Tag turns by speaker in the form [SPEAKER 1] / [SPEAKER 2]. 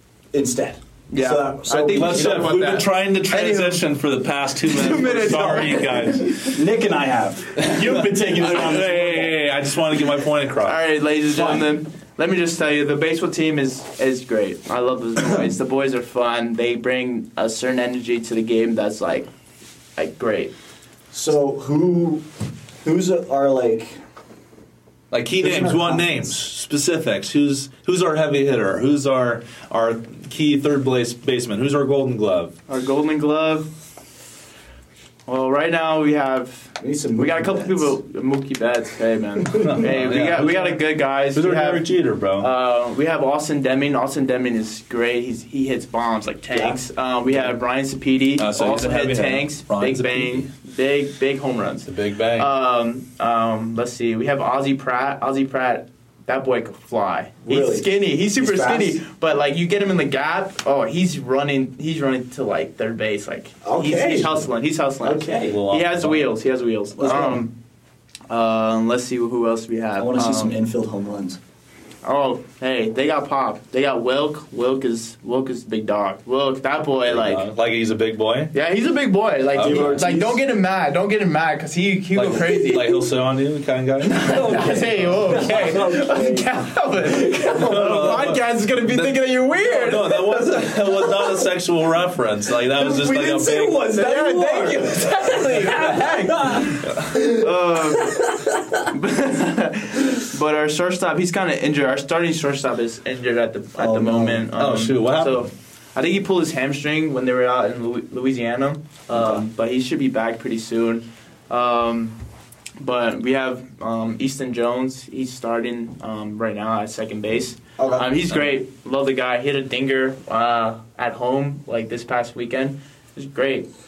[SPEAKER 1] instead.
[SPEAKER 2] Yeah.
[SPEAKER 1] So, so
[SPEAKER 2] I think
[SPEAKER 1] we-
[SPEAKER 2] we
[SPEAKER 3] Let's
[SPEAKER 2] should-
[SPEAKER 3] shift.
[SPEAKER 2] about
[SPEAKER 3] We've
[SPEAKER 2] that.
[SPEAKER 3] been trying to
[SPEAKER 2] Anywho.
[SPEAKER 3] transition for the past two minutes.
[SPEAKER 2] minutes,
[SPEAKER 3] We're sorry,
[SPEAKER 2] all
[SPEAKER 3] you guys.
[SPEAKER 1] Nick and I have. You've been taking
[SPEAKER 3] I,
[SPEAKER 1] it on
[SPEAKER 3] hey,
[SPEAKER 1] this.
[SPEAKER 3] hey, hey, I just want to get my point across.
[SPEAKER 2] All right, ladies and gentlemen, let me just tell you, the baseball team is is great. I love those boys. the boys are fun. They bring a certain energy to the game that's like, like great.
[SPEAKER 1] So who, who's our like?
[SPEAKER 3] Like key
[SPEAKER 1] There's
[SPEAKER 3] names,
[SPEAKER 1] no
[SPEAKER 3] we want
[SPEAKER 1] confidence.
[SPEAKER 3] names, specifics. Who's who's our heavy hitter? Who's our our key third place baseman? Who's our Golden Glove?
[SPEAKER 2] Our Golden Glove. Well, right now we have
[SPEAKER 1] We need some.
[SPEAKER 2] we got a couple
[SPEAKER 1] movement bets.
[SPEAKER 2] people. Mookie Betts, hey man, hey we got we got a good guys.
[SPEAKER 3] Who's
[SPEAKER 2] We
[SPEAKER 3] our
[SPEAKER 2] have,
[SPEAKER 3] Derek Jeter, bro?
[SPEAKER 2] Uh, we have Austin Deming. Austin Deming is great. He's he hits bombs like tanks. Uh, we have Brian Sapedi.
[SPEAKER 3] Uh, so he's
[SPEAKER 2] also
[SPEAKER 3] a
[SPEAKER 2] hit
[SPEAKER 3] heavy hitter.
[SPEAKER 2] tanks.
[SPEAKER 3] Brian
[SPEAKER 2] big bang, big big home runs.
[SPEAKER 3] the Big Bang.
[SPEAKER 2] Um, um, let's see. We have Ozzy Pratt. Ozzy Pratt. That boy could fly.
[SPEAKER 1] Really?
[SPEAKER 2] He's skinny. He's super
[SPEAKER 1] He's fast.
[SPEAKER 2] skinny. But like you get him in the gap, oh, he's running. He's running to like third base. Like he's,
[SPEAKER 1] Okay.
[SPEAKER 2] he's hustling. He's hustling.
[SPEAKER 1] Okay. Well,
[SPEAKER 2] He has wheels. He has wheels.
[SPEAKER 1] Let's go.
[SPEAKER 2] um, uh, let's see who else we have.
[SPEAKER 1] I want to see some
[SPEAKER 2] Um,
[SPEAKER 1] infield home runs.
[SPEAKER 2] Oh, hey, they got Pop. They got Wilk. Wilk is Wilk is big dog. Wilk, that boy, like,
[SPEAKER 3] like, he's a big boy.
[SPEAKER 2] yeah, he's a big boy. Like,
[SPEAKER 3] Okay.
[SPEAKER 2] dude, like, don't get him mad. Don't get him mad, cause he he
[SPEAKER 3] Like
[SPEAKER 2] go crazy.
[SPEAKER 3] Like he'll sit on you, kind of guy.
[SPEAKER 2] hey, okay.
[SPEAKER 1] Okay.
[SPEAKER 2] Calvin, the podcast is gonna be thinking that you're weird.
[SPEAKER 3] no, that was that was not a sexual reference. Like that was just
[SPEAKER 1] we
[SPEAKER 3] like
[SPEAKER 1] didn't
[SPEAKER 3] a
[SPEAKER 1] say
[SPEAKER 3] big.
[SPEAKER 1] it was. That
[SPEAKER 2] Yeah,
[SPEAKER 1] you
[SPEAKER 2] thank
[SPEAKER 1] are.
[SPEAKER 2] you. Um, but our shortstop, he's kind of injured. Our starting shortstop is injured at the at
[SPEAKER 1] Oh,
[SPEAKER 2] the
[SPEAKER 1] no.
[SPEAKER 2] moment. Um,
[SPEAKER 3] Oh, shoot, what happened?
[SPEAKER 2] So, I think he pulled his hamstring when they were out in Lu- Louisiana, um, but he should be back pretty soon. Um, but we have um, Easton Jones. He's starting um, right now at second base.
[SPEAKER 1] Okay.
[SPEAKER 2] Um, he's great. Love the guy. Hit a dinger uh, at home like this past weekend. He's great.